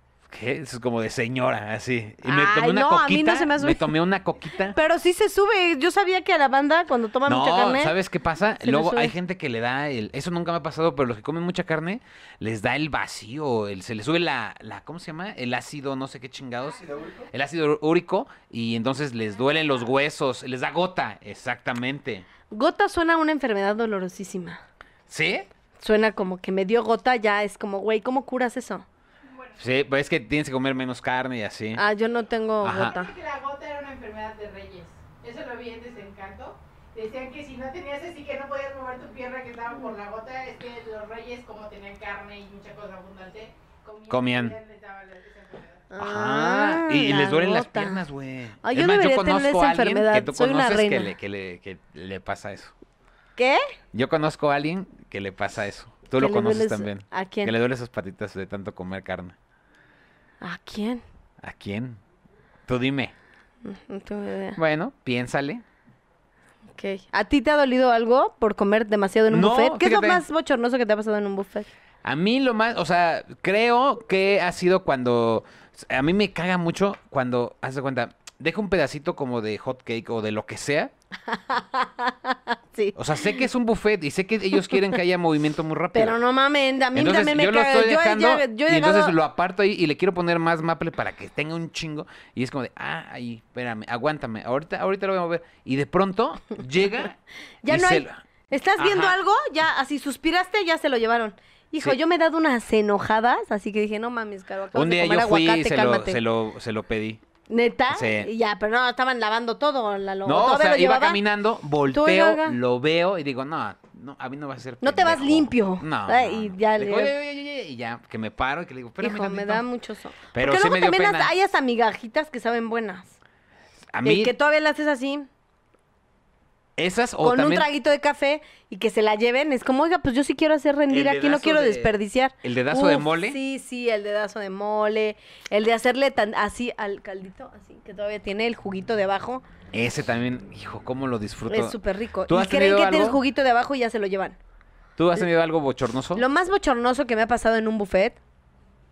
¿Qué? Eso es como de señora, así. Y me Ay, tomé una no, a mí coquita. no se me hace- me tomé una coquita. Pero sí se sube. Yo sabía que a la banda cuando toma No, mucha carne. ¿sabes qué pasa? se le Luego sube. hay gente que le da el... Eso nunca me ha pasado, pero los que comen mucha carne les da el vacío, el- se les sube la, la... ¿Cómo se llama? El ácido, no sé qué chingados. El ácido úrico y entonces les duelen los huesos, les da gota, exactamente. Gota suena a una enfermedad dolorosísima. ¿Sí? Suena como que me dio gota, ya es como, güey, ¿cómo curas eso? Sí, pero es que tienes que comer menos carne y así. Ah, yo no tengo Ajá. gota. Dice que la gota era una enfermedad de reyes. Eso lo vi en Desencanto. Decían que si no tenías así que no podías mover tu pierna que estaba por la gota, es que los reyes, como tenían carne y mucha cosa abundante, comían. Comían. y les daba la- esa enfermedad. Ajá. Ah, y, y la les duelen las gota. piernas, güey. Ay, Es yo más, debería tener esa conozco a alguien que enfermedad, tú soy una conoces que reina. le, que, le, que le pasa eso. ¿Qué? Yo conozco a alguien que le pasa eso. Que Tú lo le conoces duele su- también. ¿A quién? Que le duele sus patitas de tanto comer carne. ¿A quién? ¿A quién? Tú dime. No tengo idea. Bueno, piénsale. Ok. ¿A ti te ha dolido algo por comer demasiado en un No, buffet? ¿Qué es lo fíjate. más bochornoso que te ha pasado en un buffet? A mí lo más, o sea, creo que ha sido cuando, a mí me caga mucho cuando, haz de cuenta, dejo un pedacito como de hot cake o de lo que sea. Sí. O sea, sé que es un buffet y sé que ellos quieren que haya movimiento muy rápido. Pero no mames, a mí Entonces, también me yo lo caga. estoy Yo he- dejando ya- yo he y entonces llegado- lo aparto ahí y le quiero poner más maple para que tenga un chingo. Y es como de, ah, ahí, espérame, aguántame, ahorita, ahorita lo voy a mover. Y de pronto llega Ya y no se hay- lo- ¿Estás viendo Ajá. algo? Ya, así suspiraste, ya se lo llevaron. Hijo, Sí. yo me he dado unas enojadas, así que dije, no mames, caro, acabas Un de día comer yo fui y aguacate, se lo, cálmate. se, lo, se lo pedí. ¿Neta? Sí. Y ya, pero no, estaban lavando todo. La lo- No, o todavía sea, lo iba llevaba. caminando, acá. volteo, lo veo y digo, no, no, a mí no va a ser No te vas pendejo". limpio. No. Ay, no, y no. ya Le le- digo, "Oye, oye, oye, oye", y ya, que me paro y que le digo, pero Hijo, me da mucho son. Pero Porque sí luego me dio también pena. hasta- hay hasta migajitas que saben buenas. A que- mí, Que todavía las haces así, esas o con un también traguito de café y que se la lleven. Es como, oiga, pues yo sí quiero hacer rendir El aquí, no dedazo quiero de- desperdiciar. el dedazo de Uf, mole. Sí, sí, el dedazo de mole. El de hacerle tan así al caldito, así, que todavía tiene el juguito de abajo. Ese también, hijo, cómo lo disfruto. Es súper rico. ¿Tú Y has creen tenido que tiene el algo? juguito de abajo y ya se lo llevan. ¿Tú has tenido algo bochornoso? Lo más bochornoso que me ha pasado en un buffet